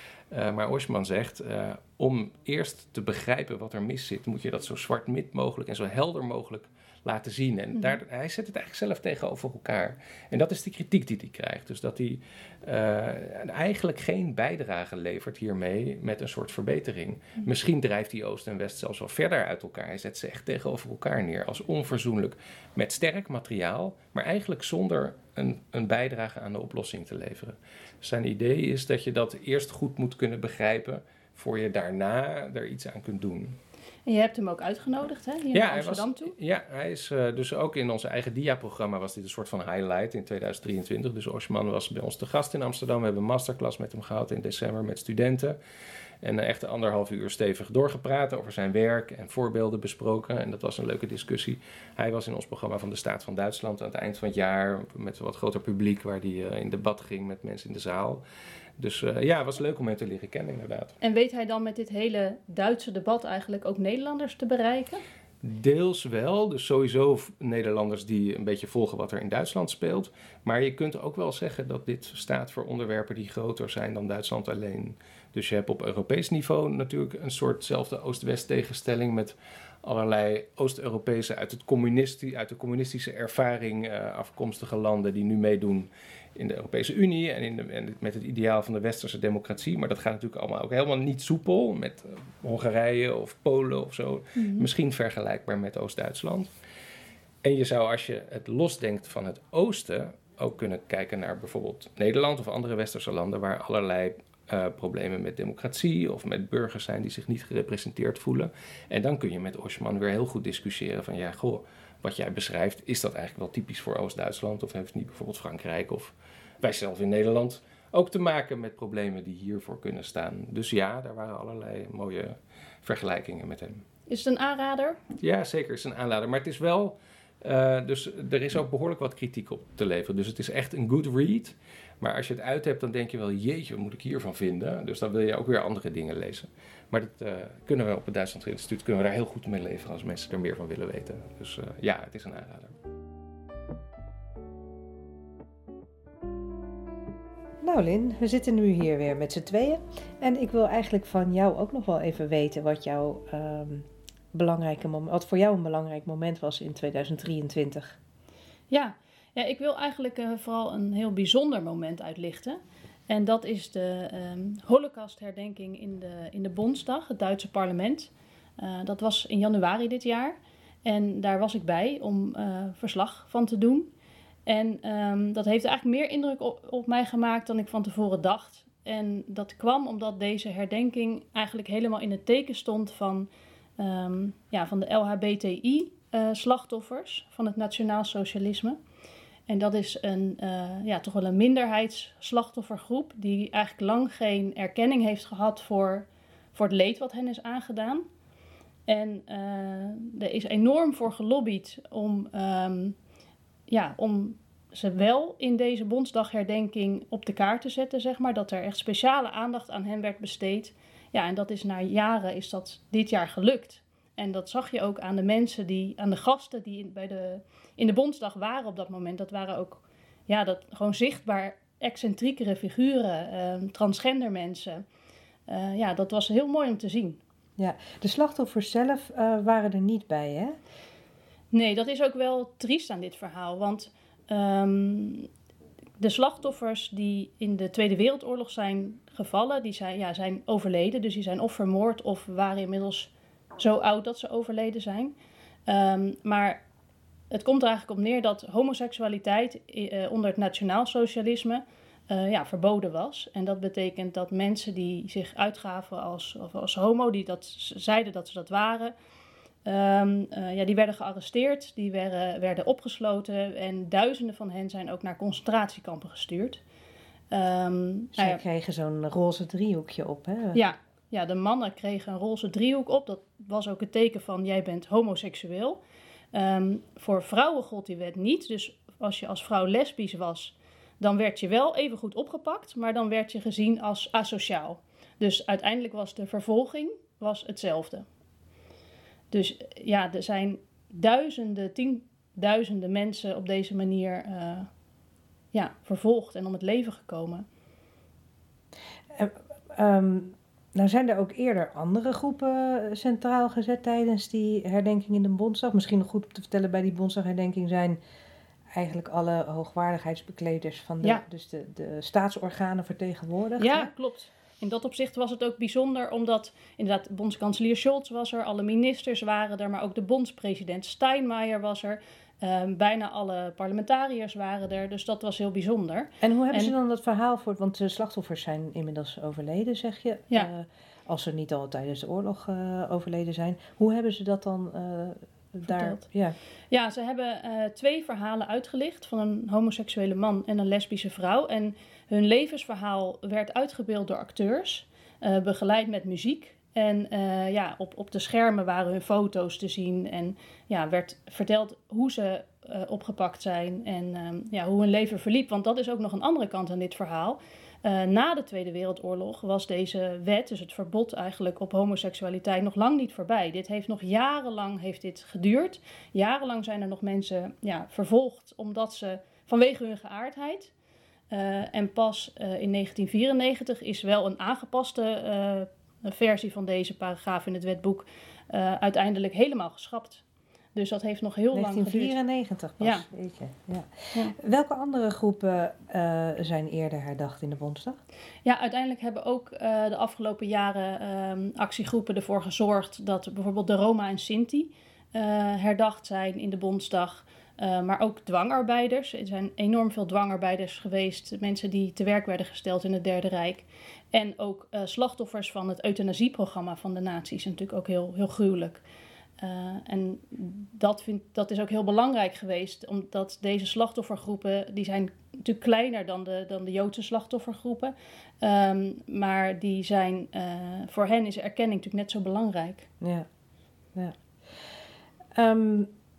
Uh, maar Osman zegt: uh, om eerst te begrijpen wat er mis zit, moet je dat zo zwart-wit mogelijk en zo helder mogelijk laten zien. En mhm. daar, hij zet het eigenlijk zelf tegenover elkaar. En dat is de kritiek die hij krijgt. Dus dat hij uh, eigenlijk geen bijdrage levert hiermee met een soort verbetering. Mhm. Misschien drijft hij Oost en West zelfs wel verder uit elkaar. Hij zet ze echt tegenover elkaar neer als onverzoenlijk met sterk materiaal, maar eigenlijk zonder een, een bijdrage aan de oplossing te leveren. Zijn idee is dat je dat eerst goed moet kunnen begrijpen voor je daarna er iets aan kunt doen. En je hebt hem ook uitgenodigd, hè? Hier ja, naar Amsterdam was, toe. Ja, hij is uh, dus ook in ons eigen dia-programma was dit een soort van highlight in 2023. Dus Osman was bij ons te gast in Amsterdam. We hebben een masterclass met hem gehad in december met studenten. En uh, echt anderhalf uur stevig doorgepraat over zijn werk en voorbeelden besproken. En dat was een leuke discussie. Hij was in ons programma van de Staat van Duitsland aan het eind van het jaar met een wat groter publiek, waar hij uh, in debat ging met mensen in de zaal. Dus uh, ja, het was leuk om hem te leren kennen, inderdaad. En weet hij dan met dit hele Duitse debat eigenlijk ook Nederlanders te bereiken? Deels wel, dus sowieso Nederlanders die een beetje volgen wat er in Duitsland speelt. Maar je kunt ook wel zeggen dat dit staat voor onderwerpen die groter zijn dan Duitsland alleen. Dus je hebt op Europees niveau natuurlijk een soortzelfde Oost-West tegenstelling met allerlei Oost-Europese uit, uit de communistische ervaring uh, afkomstige landen die nu meedoen in de Europese Unie en, in de, en met het ideaal van de westerse democratie. Maar dat gaat natuurlijk allemaal ook helemaal niet soepel met uh, Hongarije of Polen of zo. Mhm. Misschien vergelijkbaar met Oost-Duitsland. En je zou, als je het losdenkt van het oosten, ook kunnen kijken naar bijvoorbeeld Nederland of andere westerse landen waar allerlei uh, problemen met democratie of met burgers zijn die zich niet gerepresenteerd voelen. En dan kun je met Osman weer heel goed discussiëren van ja, goh, wat jij beschrijft, is dat eigenlijk wel typisch voor Oost-Duitsland of heeft niet bijvoorbeeld Frankrijk of wij zelf in Nederland ook te maken met problemen die hiervoor kunnen staan. Dus ja, daar waren allerlei mooie vergelijkingen met hem. Is het een aanrader? Ja, zeker is een aanrader. Maar het is wel. Uh, dus er is ook behoorlijk wat kritiek op te leveren. Dus het is echt een good read. Maar als je het uit hebt, dan denk je wel, jeetje, wat moet ik hiervan vinden? Dus dan wil je ook weer andere dingen lezen. Maar dat uh, kunnen we op het Duitsland Instituut kunnen we daar heel goed mee leveren als mensen er meer van willen weten. Dus uh, ja, het is een aanrader. Nou Lin, we zitten nu hier weer met z'n tweeën. En ik wil eigenlijk van jou ook nog wel even weten wat, jouw, um, belangrijke wat voor jou een belangrijk moment was in 2023. Ja, ja ik wil eigenlijk uh, vooral een heel bijzonder moment uitlichten. En dat is de um, Holocaustherdenking in de, in de Bondsdag, het Duitse parlement. Uh, dat was in januari dit jaar. En daar was ik bij om uh, verslag van te doen. En um, dat heeft eigenlijk meer indruk op, op, mij gemaakt dan ik van tevoren dacht. En dat kwam omdat deze herdenking eigenlijk helemaal in het teken stond van, um, ja, van de LHBTI-slachtoffers uh, van het nationaal socialisme. En dat is een, uh, ja, toch wel een minderheidsslachtoffergroep die eigenlijk lang geen erkenning heeft gehad voor, voor het leed wat hen is aangedaan. En uh, er is enorm voor gelobbyd om, um, ja, om ze wel in deze Bondsdagherdenking op de kaart te zetten, zeg maar. Dat er echt speciale aandacht aan hen werd besteed. Ja, en dat is na jaren is dat dit jaar gelukt. En dat zag je ook aan de mensen die, aan de gasten die bij de, in de Bondsdag waren op dat moment. Dat waren ook, ja, dat gewoon zichtbaar excentriekere figuren, uh, transgender mensen. Uh, ja, dat was heel mooi om te zien. Ja, de slachtoffers zelf uh, waren er niet bij, hè? Nee, dat is ook wel triest aan dit verhaal. Want um, de slachtoffers die in de Tweede Wereldoorlog zijn gevallen, die zijn, ja, zijn overleden. Dus die zijn of vermoord of waren inmiddels zo oud dat ze overleden zijn. Um, maar het komt er eigenlijk op neer dat homoseksualiteit uh, onder het nationaalsocialisme uh, ja, verboden was. En dat betekent dat mensen die zich uitgaven als, of als homo, die dat zeiden dat ze dat waren, um, uh, ja, die werden gearresteerd, die werden, werden opgesloten en duizenden van hen zijn ook naar concentratiekampen gestuurd. Um, Zij nou ja, kregen zo'n roze driehoekje op, hè? Ja, ja, de mannen kregen een roze driehoek op. Dat was ook het teken van jij bent homoseksueel. Um, voor vrouwen gold die wet niet. Dus als je als vrouw lesbisch was, dan werd je wel even goed opgepakt, maar dan werd je gezien als asociaal. Dus uiteindelijk was de vervolging was hetzelfde. Dus ja, er zijn duizenden, tienduizenden mensen op deze manier uh, ja, vervolgd en om het leven gekomen. Uh, um, nou zijn er ook eerder andere groepen eh, centraal gezet tijdens die herdenking in de Bondsdag. Misschien nog goed om te vertellen, bij die Bondsdagherdenking zijn eigenlijk alle hoogwaardigheidsbekleders van de, ja. dus de, de staatsorganen vertegenwoordigd. Ja, hè? klopt. In dat opzicht was het ook bijzonder, omdat inderdaad bondskanselier Scholz was er, alle ministers waren er, maar ook de bondspresident Steinmeier was er. Um, bijna alle parlementariërs waren er, dus dat was heel bijzonder. En hoe hebben en, ze dan dat verhaal voor? Want de slachtoffers zijn inmiddels overleden, zeg je. Ja. Uh, als ze niet al tijdens de oorlog uh, overleden zijn. Hoe hebben ze dat dan uh, daar? Ja. ja, ze hebben twee verhalen uitgelicht van een homoseksuele man en een lesbische vrouw. En hun levensverhaal werd uitgebeeld door acteurs, begeleid met muziek. En uh, ja, op, op de schermen waren hun foto's te zien en ja, werd verteld hoe ze uh, opgepakt zijn en um, ja, hoe hun leven verliep. Want dat is ook nog een andere kant aan dit verhaal. Na de Tweede Wereldoorlog was deze wet, dus het verbod eigenlijk op homoseksualiteit, nog lang niet voorbij. Dit heeft nog jarenlang heeft dit geduurd. Jarenlang zijn er nog mensen ja, vervolgd omdat ze vanwege hun geaardheid. En pas in 1994 is wel een aangepaste een versie van deze paragraaf in het wetboek uiteindelijk helemaal geschrapt. Dus dat heeft nog heel lang geduurd. 1994 pas, ja. weet je. Ja. ja. Welke andere groepen zijn eerder herdacht in de Bondsdag? Ja, uiteindelijk hebben ook de afgelopen jaren um, actiegroepen ervoor gezorgd... dat bijvoorbeeld de Roma en Sinti herdacht zijn in de Bondsdag... Uh, maar ook dwangarbeiders. Er zijn enorm veel dwangarbeiders geweest. Mensen die te werk werden gesteld in het Derde Rijk. En ook uh, slachtoffers van het euthanasieprogramma van de nazi's. Natuurlijk ook heel, heel gruwelijk. Uh, en dat, vind, dat is ook heel belangrijk geweest. Omdat deze slachtoffergroepen... die zijn natuurlijk kleiner dan de, dan de Joodse slachtoffergroepen. Um, maar die zijn... voor hen is erkenning natuurlijk net zo belangrijk. Ja, ja. Um,